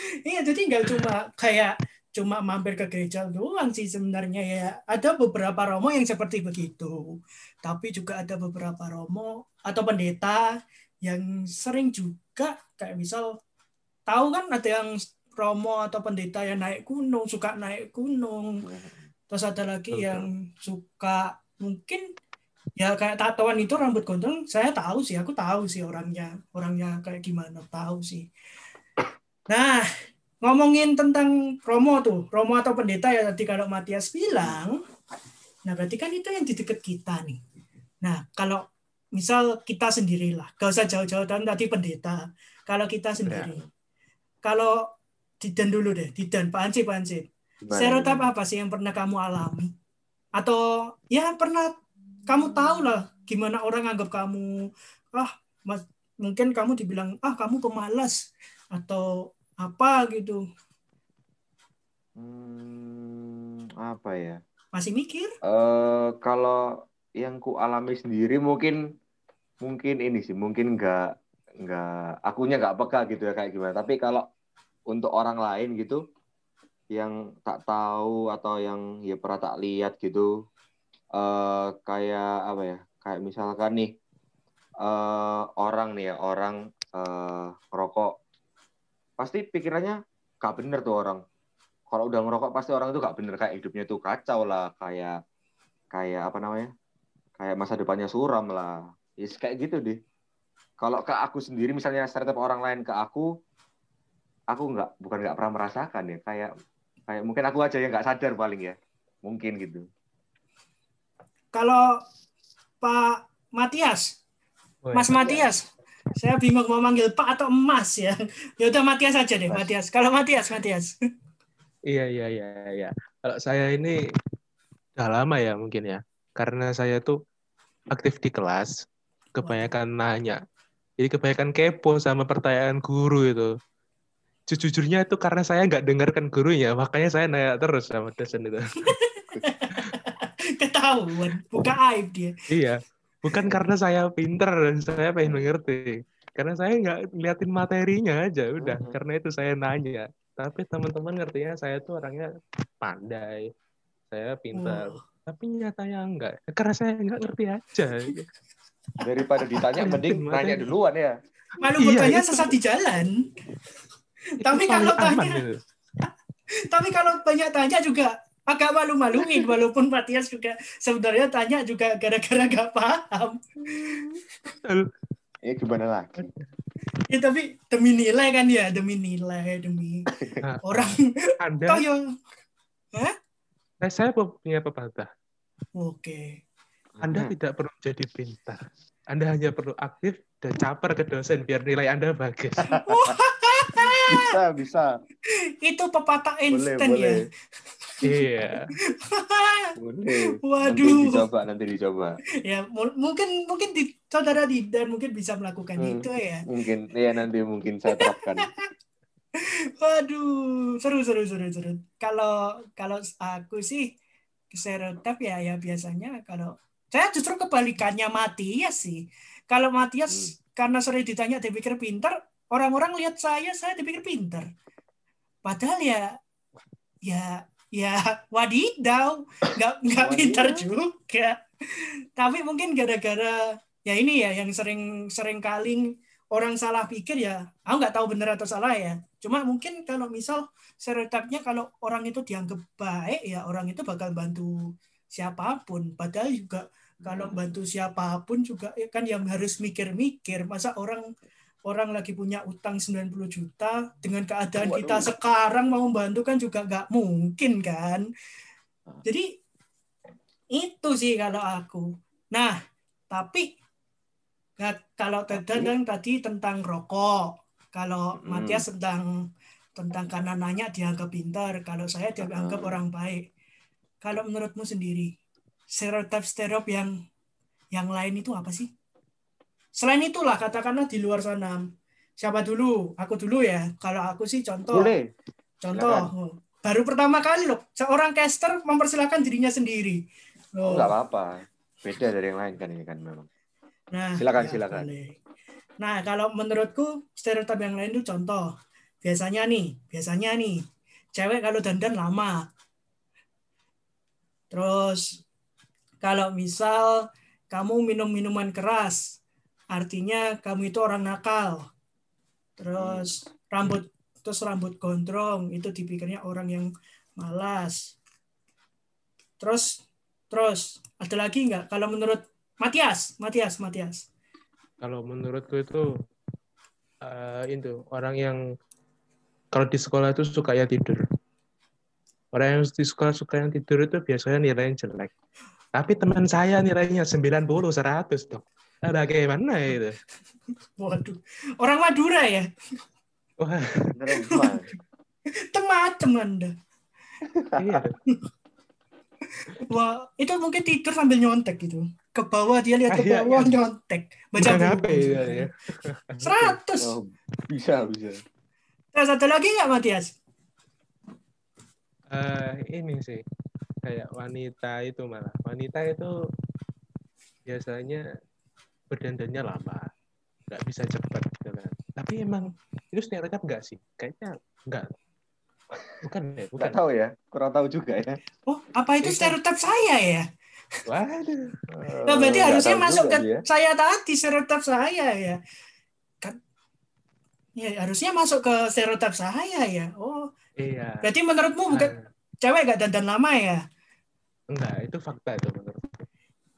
iya jadi nggak cuma kayak cuma mampir ke gereja doang sih sebenarnya ya. Ada beberapa Romo yang seperti begitu. Tapi juga ada beberapa Romo atau pendeta yang sering juga kayak misal tahu kan ada yang Romo atau pendeta yang naik gunung suka naik gunung. Terus ada lagi Betul. yang suka mungkin ya kayak tatoan itu rambut gondrong saya tahu sih aku tahu sih orangnya orangnya kayak gimana tahu sih. Nah ngomongin tentang Romo tuh Romo atau pendeta ya tadi kalau Matias bilang nah berarti kan itu yang di dekat kita nih. Nah kalau misal kita sendirilah gak usah jauh-jauh dan tadi pendeta kalau kita sendiri. Kalau Didan dulu deh Didan Pak Anci Pak Anci stereotip apa sih yang pernah kamu alami? Atau ya pernah kamu tahu lah gimana orang anggap kamu ah mas, mungkin kamu dibilang ah kamu pemalas atau apa gitu. Hmm, apa ya? masih mikir? Eh kalau yang ku alami sendiri mungkin mungkin ini sih mungkin nggak nggak akunya nggak peka gitu ya kayak gimana. Tapi kalau untuk orang lain gitu yang tak tahu atau yang ya pernah tak lihat gitu. Eh kayak apa ya? Kayak misalkan nih eh orang nih ya orang eh rokok pasti pikirannya gak bener tuh orang. Kalau udah ngerokok pasti orang itu gak bener. Kayak hidupnya tuh kacau lah. Kayak kayak apa namanya? Kayak masa depannya suram lah. Yes, kayak gitu deh. Kalau ke aku sendiri misalnya stereotip orang lain ke aku aku nggak bukan nggak pernah merasakan ya kayak kayak mungkin aku aja yang nggak sadar paling ya mungkin gitu kalau Pak Matias Mas Matias saya bingung mau manggil Pak atau Mas ya ya udah Matias aja deh Mas. Matias kalau Matias Matias Iya, iya, iya, iya. Kalau saya ini udah lama ya mungkin ya. Karena saya tuh aktif di kelas, kebanyakan nanya. Jadi kebanyakan kepo sama pertanyaan guru itu. Jujurnya itu karena saya nggak dengarkan gurunya, makanya saya nanya terus sama dosen itu. ketahuan buka aib dia iya, bukan karena saya pinter dan saya pengen mengerti. Karena saya nggak ngeliatin materinya aja, udah. Mhm. Karena itu saya nanya. Tapi teman-teman ngertinya saya tuh orangnya pandai, saya pintar. Oh. Tapi nyatanya enggak, karena saya nggak ngerti aja. daripada ditanya mending nanya duluan ya malu Iya, bertanya itu- sesat di jalan Tapi kalau aman tanya- itu. Tapi kalau banyak tanya juga agak malu-maluin walaupun Matias juga sebenarnya tanya juga gara-gara gak paham. Ya gimana lagi Ya, tapi demi nilai kan ya, demi nilai, demi Nah, orang Anda, toh yo. eh, saya punya pepatah. Oke. Anda Hmm. tidak perlu jadi pintar. Anda hanya perlu aktif dan caper ke dosen biar nilai Anda bagus. Bisa bisa Itu pepatah Einstein boleh ya. Iya. boleh nanti Waduh. dicoba nanti dicoba Ya mu- mungkin mungkin di saudara Didan mungkin bisa melakukan Hmm. itu ya. mungkin ya nanti mungkin saya terapkan Waduh, seru seru seru seru. Kalau kalau aku sih stereotip ya ya biasanya kalau saya justru kebalikannya Matias sih. Kalau Matias hmm. karena sering ditanya dipikir pinter, orang-orang lihat saya saya dipikir pinter. Padahal ya ya ya wadidaw nggak nggak pintar juga tapi mungkin gara-gara ya ini ya yang sering sering kali orang salah pikir ya aku nggak tahu benar atau salah ya cuma mungkin kalau misal stereotipnya kalau orang itu dianggap baik ya orang itu bakal bantu siapa pun padahal juga kalau hmm. bantu siapa pun juga ya kan yang harus mikir-mikir masa orang orang lagi punya utang 90 juta dengan keadaan Waduh. kita sekarang mau membantu kan juga nggak mungkin kan jadi itu sih kalau aku nah tapi Nah, kalau Tedan tadi tentang rokok, kalau hmm. Matias tentang tentang karena nanya dianggap pintar, kalau saya dianggap hmm. orang baik. Kalau menurutmu sendiri, stereotip-stereotip yang yang lain itu apa sih? Selain itulah katakanlah di luar sana. Siapa dulu? Aku dulu ya. Kalau aku sih contoh. Boleh. Contoh. Silakan. Baru pertama kali loh, seorang caster mempersilahkan dirinya sendiri. Oh, enggak apa-apa. Beda dari yang lain kan ini kan memang. Nah, silakan ya, silakan. Boleh. Nah, kalau menurutku stereotip yang lain itu contoh. Biasanya nih, biasanya nih, cewek kalau dandan lama. Terus kalau misal kamu minum minuman keras, artinya kamu itu orang nakal. Terus rambut terus rambut gondrong itu dipikirnya orang yang malas. Terus terus ada lagi nggak? Kalau menurut Matias, Matias, Matias. Kalau menurutku itu uh, itu orang yang kalau di sekolah itu suka ya tidur. Orang yang di sekolah suka yang tidur itu biasanya nilainya jelek. Tapi teman saya nilainya 90, 100 dong. Ada gimana itu? Waduh. Orang Madura ya? Wah. Teman-teman dah. Iya. Wah, itu mungkin tidur sambil nyontek gitu ke bawah dia lihat ke ah, iya, bawah iya, nyontek baca buku ya, ya. seratus oh, bisa bisa Terus satu lagi nggak Matias uh, ini sih kayak wanita itu malah wanita itu biasanya berdandannya lama nggak bisa cepat gitu kan tapi emang itu stereotip nggak sih kayaknya nggak bukan ya bukan tahu ya kurang tahu juga ya oh apa itu stereotip saya ya Waduh. Nah, berarti harusnya masuk ke ya. saya tadi stereotip saya ya. Kan ya harusnya masuk ke stereotip saya ya. Oh. Iya. Berarti menurutmu bukan nah. cewek gak dandan lama ya? Enggak, itu fakta itu.